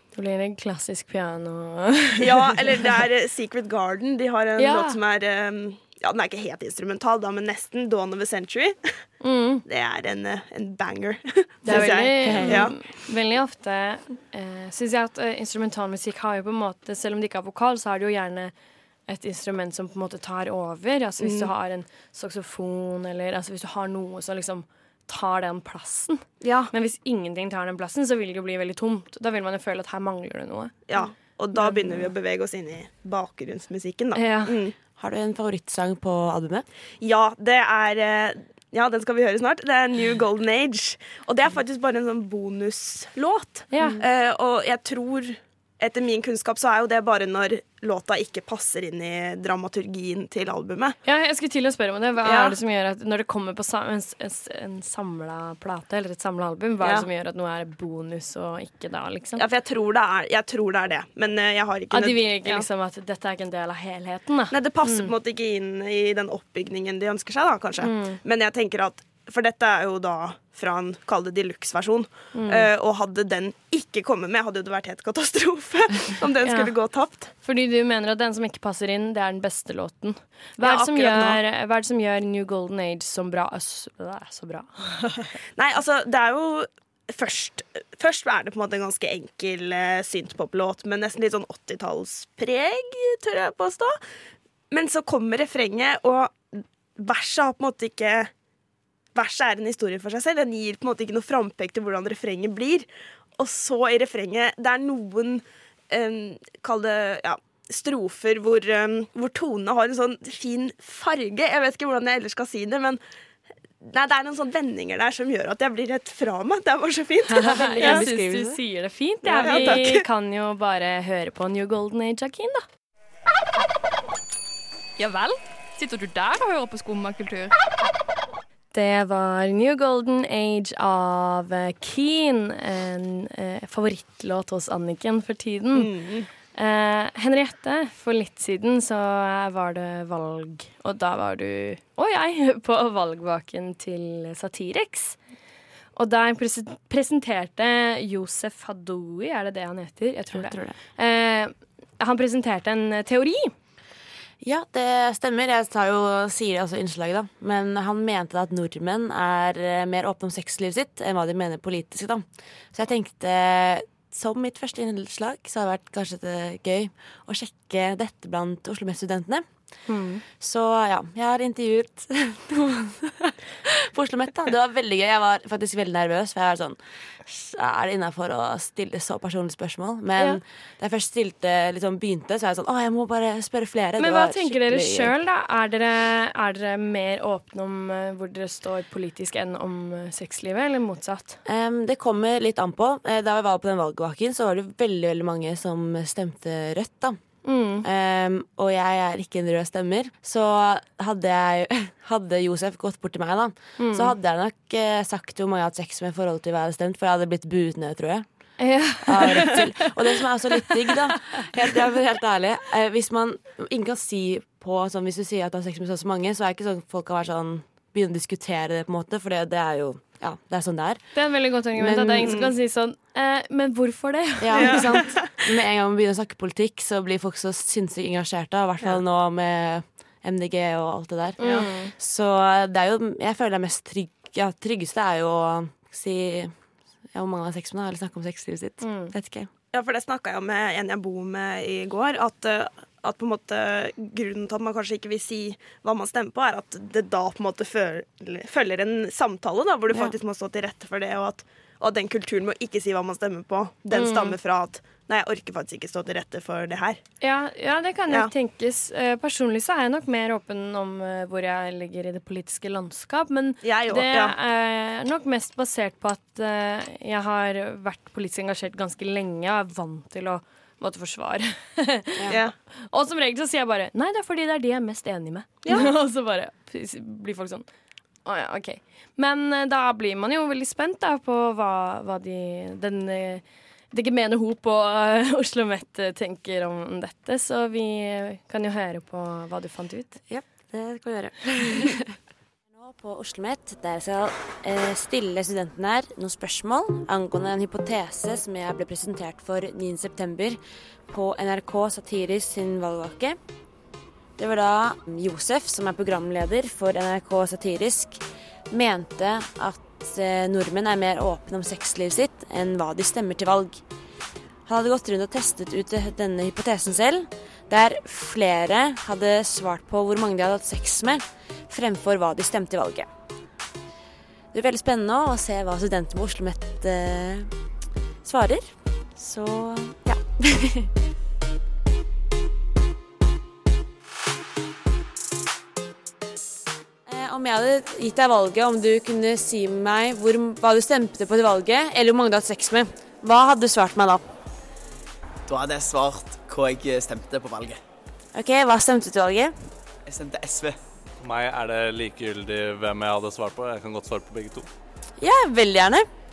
Det blir det klassisk piano. Ja, eller det er eh, Secret Garden. De har en Ja. låt som er eh, Ja, den er ikke helt instrumental, da, men nesten. Dawn of a Century. Mm. Det er en, eh, en banger. Er jeg. Ja. veldig ofte eh, Syns jeg at instrumentalmusikk har jo på en måte Selv om det ikke har vokal, så har det jo gjerne et instrument som på en måte tar over. Altså Hvis du Mm. har en saksofon, eller altså hvis du har noe som liksom tar den plassen. Ja. Men hvis ingenting tar den plassen, så vil det jo bli veldig tomt. Da vil man jo føle at her mangler det noe. ja. Og da begynner vi å bevege oss inn i bakgrunnsmusikken, da. Ja. Mm. Har du en favorittsang på albumet? Ja, det er eh, Ja, den skal vi høre snart. Det er New Golden Age. Og det er faktisk bare en sånn bonuslåt. Ja. Uh, og jeg tror etter min kunnskap så er jo det bare når låta ikke passer inn i dramaturgien til albumet. Ja, jeg skulle til å spørre om det. Hva Ja. er det som gjør at når det kommer på en, en, samla plate, eller et samla album, hva er det som gjør at noe er bonus og ikke da, liksom? Ja, for jeg tror det er, jeg tror det, er det. Men eh, jeg har ikke ja, de vil ikke ja. liksom at dette er ikke en del av helheten, da. Nei, det passer på en måte ikke inn i den oppbygningen de ønsker seg, da, kanskje. Mm. Men jeg tenker at For dette er jo da fra en kall det deluxe-versjon. Mm. Uh, og hadde den ikke kommet med, hadde det vært helt katastrofe om den Ja. skulle gå tapt. Fordi du mener at den som ikke passer inn, det er den beste låten. Hva er, det, som gjør, hva er det som gjør New Golden Age som bra? Så, så bra? Nei, altså, det er jo først, først er det på en måte en ganske enkel uh, synthpop-låt med nesten litt sånn 80-tallspreg, tør jeg påstå. Men så kommer refrenget, og verset har på en måte ikke Verset er en historie for seg selv. Den gir på en måte ikke noe frampek til hvordan refrenget blir. Og så i refrenget Det er noen um, Kall det ja, strofer hvor, um, hvor tonene har en sånn fin farge. Jeg vet ikke hvordan jeg ellers skal si det, men Nei, det er noen sånne vendinger der som gjør at jeg blir rett fra meg. Det er bare så fint. jeg syns du sier det fint. Ja, ja, vi kan jo bare høre på New Golden Age Akin, Keen, da. Ja vel? Sitter du der og hører på skummakultur? Det var New Golden Age av Keen, en eh, favorittlåt hos Anniken for tiden. Mm. Eh, Henriette, for litt siden så var det valg, og da var du og jeg på valgvaken til Satiriks. Og der pres presenterte Josef Hadoui, er det det han heter? Jeg tror det. tror det. Eh, han presenterte en teori. Ja, det stemmer. Jeg tar jo, sier det også i innslaget, da. Men han mente at nordmenn er eh, mer åpne om sexlivet sitt enn hva de mener politisk, da. Så jeg tenkte som mitt første innslag så hadde det vært kanskje gøy å sjekke dette blant Oslo Met-studentene. Mm. Så ja, jeg har intervjuet noen på Oslo Met. Det var veldig gøy. Jeg var faktisk veldig nervøs. For jeg var sånn Er det innafor å stille så personlige spørsmål? Men Ja. da jeg først stilte, liksom begynte, så er jeg sånn Å, jeg må bare spørre flere. Men hva tenker dere sjøl, da? Er dere, er dere mer åpne om eh, hvor dere står politisk enn om eh, sexlivet, eller motsatt? Um, det kommer litt an på. Eh, Da vi var på den valgvaken, så var det veldig veldig mange som stemte rødt. da Mm. Um, og jeg er ikke en rød stemmer. Så hadde, jeg, hadde Josef gått bort til meg, da, Mm. så hadde jeg nok uh, sagt hvor mange jeg hadde sex med i forhold til hva jeg hadde stemt, for jeg hadde blitt buet ned, tror jeg. Ja. Og det som er også litt digg, da, helt, helt ærlig uh, Hvis man Ingen kan si på sånn Hvis du sier at du har sex med så og så mange, så er det ikke sånn folk kan være sånn begynne å diskutere det, på en måte, for det, det er jo Ja, det er sånn det er. Det er en veldig godt argument. Men- at det er ingen som kan si sånn eh, Men hvorfor det? Ja, ikke sant? Med en gang man begynner å snakke politikk, så blir folk så sinnssykt engasjerte. I hvert fall nå med MDG og alt det der. Mm. Så det er jo Jeg føler det er mest trygg, ja, tryggeste er jo å si ja, hvor mange har sex med, eller snakke om sexlivet sitt. Mm. Vet ikke. Ja, for det snakka jeg med en jeg bor med i går. At, eh, at på en måte grunnen til at man kanskje ikke vil si hva man stemmer på, er at det da på en måte følger, en samtale da, hvor du Ja. faktisk må stå til rette for det, og at, og at den kulturen med å ikke si hva man stemmer på, den Mm. stammer fra at Nei, jeg orker faktisk ikke stå til rette for det her. Ja, ja, det kan jo Ja. tenkes. Eh, personlig så er jeg nok mer åpen om eh, hvor jeg ligger i det politiske landskap, men òg. det Ja. er nok mest basert på at eh, jeg har vært politisk engasjert ganske lenge og er vant til å måtte forsvare. Ja. Og som regel så sier jeg bare nei, det er fordi det er de jeg er mest enig med. og så bare blir folk sånn å ja, OK. Men eh, da blir man jo veldig spent da på hva, hva de den eh, det gemene hop og uh, Oslo Met eh, tenker om dette, så vi eh, kan jo høre på hva du fant ut. Ja, det kan vi gjøre. Nå på Oslo Met, der jeg skal eh, stille studentene her noen spørsmål angående en hypotese som jeg ble presentert for 9.9. på NRK Satiris sin valgvake. Det var da Josef, som er programleder for NRK Satirisk, mente at eh, nordmenn er mer åpne om sexlivet sitt enn hva de stemmer til valg. Han hadde gått rundt og testet ut denne hypotesen selv, der flere hadde svart på hvor mange de hadde hatt sex med, fremfor hva de stemte i valget. Det blir veldig spennende å se hva studenter på Oslo OsloMet eh, svarer. Så ja. Eh, Om jeg hadde gitt deg valget om du kunne si meg hvor, hva du stemte på til valget, eller hvor mange du hadde hatt sex med, hva hadde du svart meg da? Da hadde jeg svart hva jeg stemte på valget. Ok, Hva stemte du valget? Jeg stemte SV. For meg er det likegyldig hvem jeg hadde svart på. Jeg kan godt svare på begge to. Ja, veldig gjerne.